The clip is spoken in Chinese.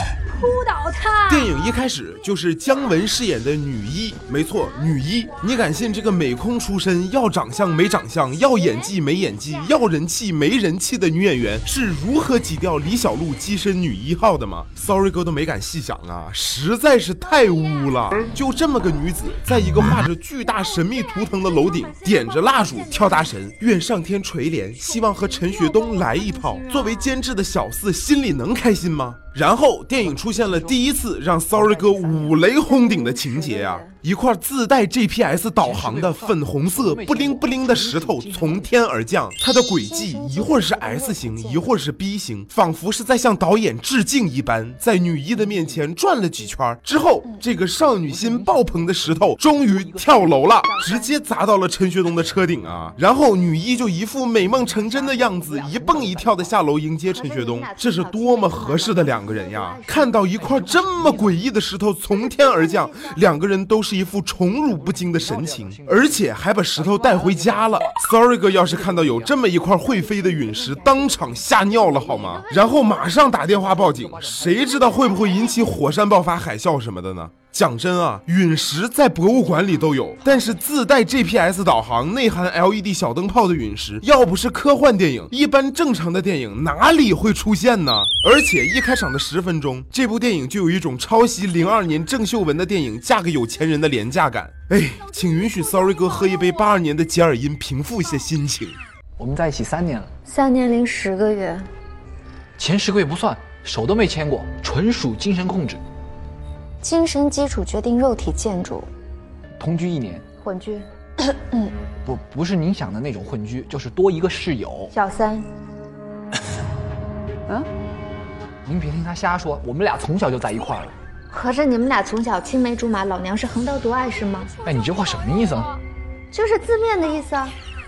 扑倒他！电影一开始就是姜文饰演的女一，没错，女一。你敢信这个美空出身，要长相没长相，要演技没演技，要人气没人气的女演员是如何挤掉李小璐跻身女一号的吗？Sorry 哥都没敢细想啊，实在是太污了。就这么个女子，在一个画着巨大神秘图腾的楼顶，点着蜡烛跳大神，愿上天垂怜，希望和陈学冬来一炮。作为监制的小四，心里能开心吗？然后电影出现了第一次让 Sorry 哥五雷轰顶的情节啊！一块自带 GPS 导航的粉红色不灵不灵的石头从天而降，它的轨迹一会儿是 S 型，一会儿是 B 型，仿佛是在向导演致敬一般，在女一的面前转了几圈之后，这个少女心爆棚的石头终于跳楼了，直接砸到了陈学冬的车顶啊！然后女一就一副美梦成真的样子，一蹦一跳的下楼迎接陈学冬，这是多么合适的两个人呀！看到一块这么诡异的石头从天而降，两个人都是。一副宠辱不惊的神情，而且还把石头带回家了。Sorry 哥要是看到有这么一块会飞的陨石，当场吓尿了好吗？然后马上打电话报警，谁知道会不会引起火山爆发、海啸什么的呢？讲真啊，陨石在博物馆里都有，但是自带 GPS 导航、内含 LED 小灯泡的陨石，要不是科幻电影，一般正常的电影哪里会出现呢？而且一开场的十分钟，这部电影就有一种抄袭零二年郑秀文的电影《嫁给有钱人》的廉价感。哎，请允许 Sorry 哥喝一杯八二年的吉尔音，平复一下心情。我们在一起三年了，三年零十个月，前十个月不算，手都没牵过，纯属精神控制。精神基础决定肉体建筑。同居一年，混居。不，不是您想的那种混居，就是多一个室友。小三。嗯？您别听他瞎说，我们俩从小就在一块儿了。合着你们俩从小青梅竹马，老娘是横刀夺爱是吗？哎，你这话什么意思啊？就是字面的意思啊。